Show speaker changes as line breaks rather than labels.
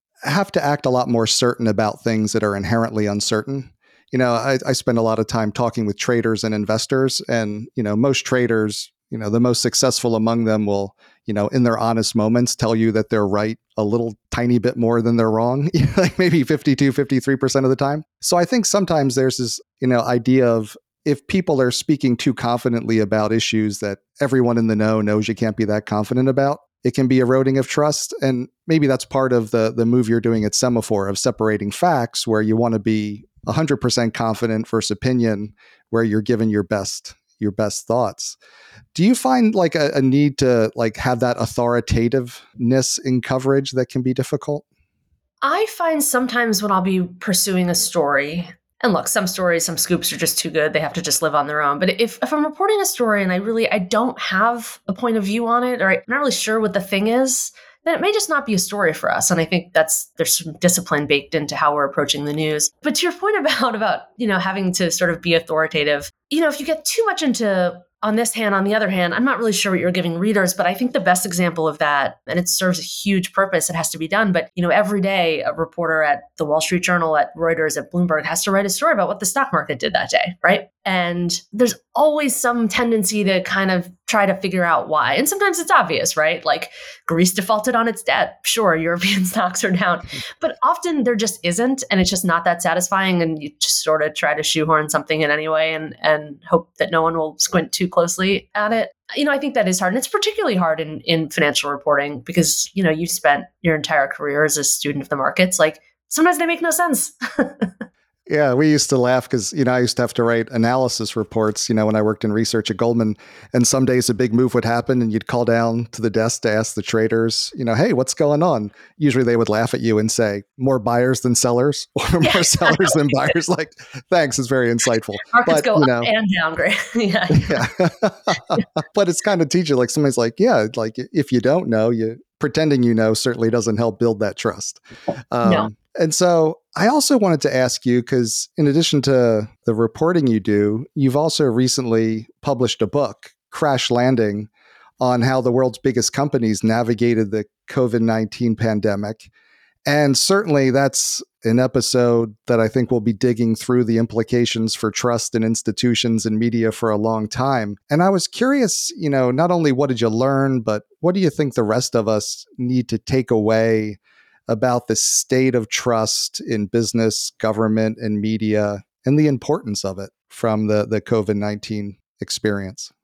have to act a lot more certain about things that are inherently uncertain. You know, I, I spend a lot of time talking with traders and investors, and, you know, most traders, you know, the most successful among them will you know, in their honest moments tell you that they're right a little tiny bit more than they're wrong, like maybe 52, 53% of the time. So I think sometimes there's this, you know, idea of if people are speaking too confidently about issues that everyone in the know knows you can't be that confident about, it can be eroding of trust. And maybe that's part of the the move you're doing at Semafor of separating facts where you want to be 100% confident versus opinion where you're given your best your best thoughts. Do you find like a, a need to like have that authoritativeness in coverage that can be difficult?
I find sometimes when I'll be pursuing a story, and look, some stories, some scoops are just too good. They have to just live on their own. But if, if I'm reporting a story and I really I don't have a point of view on it, or I'm not really sure what the thing is, then it may just not be a story for us. And I think that's there's some discipline baked into how we're approaching the news. But to your point about about you know having to sort of be authoritative, you know, if you get too much into on this hand, on the other hand, I'm not really sure what you're giving readers, but I think the best example of that, and it serves a huge purpose, it has to be done. But you know, every day a reporter at the Wall Street Journal, at Reuters, at Bloomberg has to write a story about what the stock market did that day, right? And there's always some tendency to kind of try to figure out why. And sometimes it's obvious, right? Like Greece defaulted on its debt. Sure, European stocks are down. But often there just isn't. And it's just not that satisfying. And you just sort of try to shoehorn something in anyway and, and hope that no one will squint too closely at it. You know, I think that is hard. And it's particularly hard in, in financial reporting because, you know, you spent your entire career as a student of the markets. Like sometimes they make no sense.
Yeah, we used to laugh because you know I used to have to write analysis reports. You know, when I worked in research at Goldman, and some days a big move would happen, and you'd call down to the desk to ask the traders, you know, hey, what's going on? Usually they would laugh at you and say, more buyers than sellers, or more sellers than buyers. Like, thanks, it's very insightful.
Markets but, go you know, up and down, great. yeah,
yeah. but it's kind of teaching. Like somebody's like, yeah, like if you don't know, you pretending you know certainly doesn't help build that trust. Um, no. And so I also wanted to ask you because, in addition to the reporting you do, you've also recently published a book, Crash Landing, on how the world's biggest companies navigated the COVID 19 pandemic. And certainly that's an episode that I think will be digging through the implications for trust in institutions and media for a long time. And I was curious, you know, not only what did you learn, but what do you think the rest of us need to take away about the state of trust in business, government, and media and the importance of it from the, the COVID 19 experience.